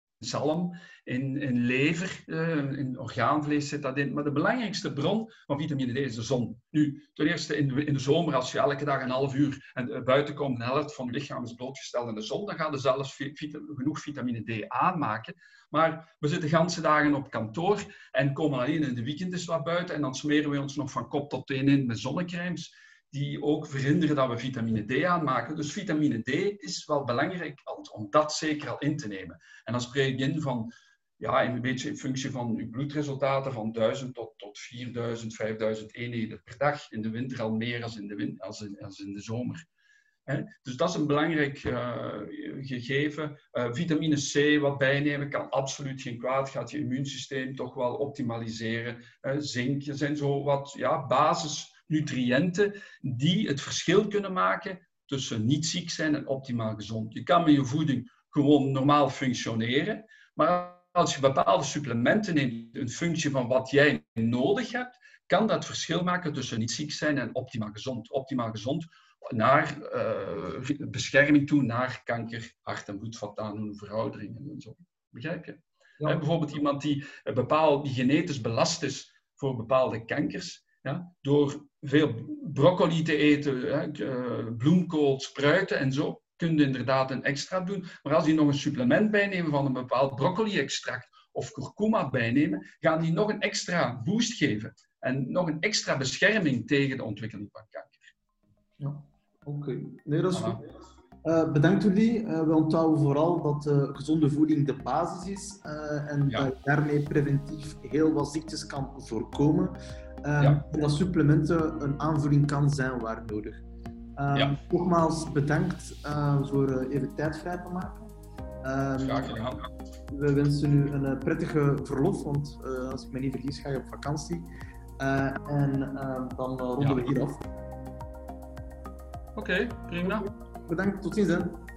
zalm, in, in lever, in orgaanvlees zit dat in. Maar de belangrijkste bron van vitamine D is de zon. Nu, ten eerste in de, in de zomer, als je elke dag een half uur en, uh, buiten komt, helft van je lichaam is blootgesteld aan de zon, dan gaat er zelfs genoeg vitamine D aanmaken. Maar we zitten ganse dagen op kantoor en komen alleen in de weekenden wat buiten en dan smeren we ons nog van kop tot teen in met zonnecremes die ook verhinderen dat we vitamine D aanmaken. Dus vitamine D is wel belangrijk om dat zeker al in te nemen. En dan spreek ik in van, ja, een beetje in functie van uw bloedresultaten, van 1000 tot, tot 4000, 5000 eenheden per dag. In de winter al meer als in de, als in, als in de zomer. Dus dat is een belangrijk uh, gegeven. Uh, vitamine C wat bijnemen kan absoluut geen kwaad. Gaat je immuunsysteem toch wel optimaliseren. Uh, zink zijn zo wat ja, basis nutriënten die het verschil kunnen maken tussen niet ziek zijn en optimaal gezond. Je kan met je voeding gewoon normaal functioneren, maar als je bepaalde supplementen neemt, een functie van wat jij nodig hebt, kan dat verschil maken tussen niet ziek zijn en optimaal gezond. Optimaal gezond naar uh, bescherming toe, naar kanker, hart- en bloedvaten, verouderingen en zo. Begrijp je? Ja. bijvoorbeeld iemand die, bepaald, die genetisch belast is voor bepaalde kankers, ja, door veel broccoli te eten, hè, bloemkool, spruiten en zo, kun je inderdaad een extra doen. Maar als die nog een supplement bijnemen van een bepaald broccoli-extract of kurkuma bijnemen, gaan die nog een extra boost geven. En nog een extra bescherming tegen de ontwikkeling van kanker. Ja, oké. Nee, dat is goed. Uh, bedankt jullie. Uh, we onthouden vooral dat uh, gezonde voeding de basis is en ja. dat je daarmee preventief heel wat ziektes kan voorkomen. Um, ja. En dat supplementen een aanvulling kan zijn waar nodig. Um, ja. Nogmaals bedankt voor even tijd vrij te maken. Um, Graag gedaan. We wensen u een prettige verlof, want als ik me niet vergis ga je op vakantie. en dan ronden we hier af. Oké, okay, prima. Bedankt, tot ziens. Hè.